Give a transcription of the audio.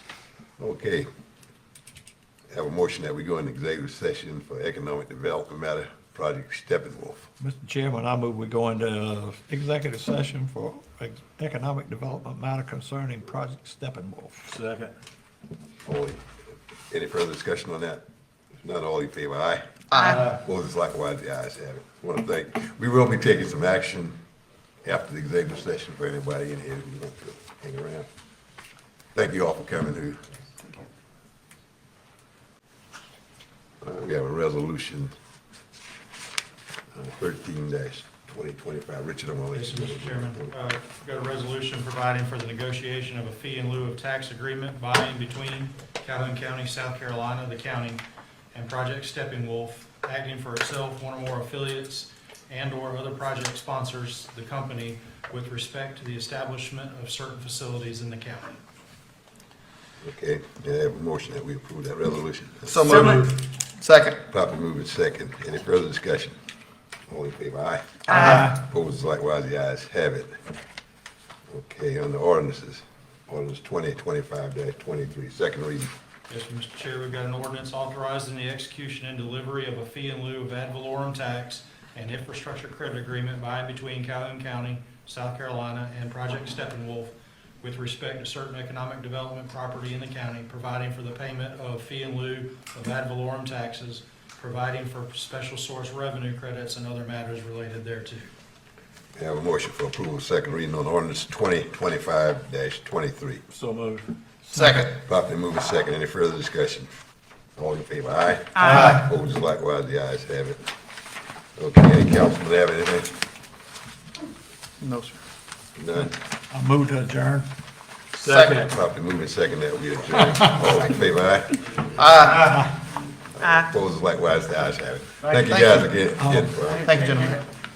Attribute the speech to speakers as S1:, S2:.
S1: Okay. Have a motion that we go in executive session for economic development matter, Project Steppenwolf.
S2: Mr. Chairman, I move we go into uh, executive session for ex- economic development matter concerning Project Steppenwolf.
S3: Second.
S1: All in- Any further discussion on that? If Not all in favor, aye? Aye. Opposed, likewise, the ayes have it. Want to thank, we will be taking some action after the executive session for anybody in here who wants to hang around. Thank you all for coming through. Uh, We have a resolution, uh, thirteen twenty twenty-five. Richard, I'm gonna
S4: Yes,
S1: let you.
S4: Mr. Chairman, Uh, we've got a resolution providing for the negotiation of a fee in lieu of tax agreement by and between Calhoun County, South Carolina, the county, and Project Stepping Wolf, acting for itself, one or more affiliates, and/or other project sponsors, the company, with respect to the establishment of certain facilities in the county.
S1: Okay, may I have a motion that we approve that resolution?
S5: So moved. Second.
S1: Proper moving second. Any further discussion? All in favor, aye?
S5: Aye.
S1: Opposed, likewise, the ayes have it. Okay, on the ordinances, ordinance twenty twenty-five dash twenty-three, second reading.
S4: Yes, Mr. Chair, we've got an ordinance authorizing the execution and delivery of a fee in lieu of ad valorem tax and infrastructure credit agreement by and between Calhoun County, South Carolina, and Project Steppenwolf with respect to certain economic development property in the county, providing for the payment of fee in lieu of ad valorem taxes, providing for special source revenue credits and other matters related thereto.
S1: May I have a motion for approval, of second reading on ordinance twenty twenty-five dash twenty-three.
S3: So moved.
S5: Second.
S1: Properly moving second. Any further discussion? All in favor, aye? Aye. Opposed, likewise, the ayes have it. Okay, councilman, have anything?
S5: No, sir.
S1: None?
S2: I move to adjourn.
S5: Second.
S1: Properly moving second that we adjourn. All in favor, aye? Aye. Opposed, likewise, the ayes have it. Thank you guys again, again for
S5: Thank you, gentlemen.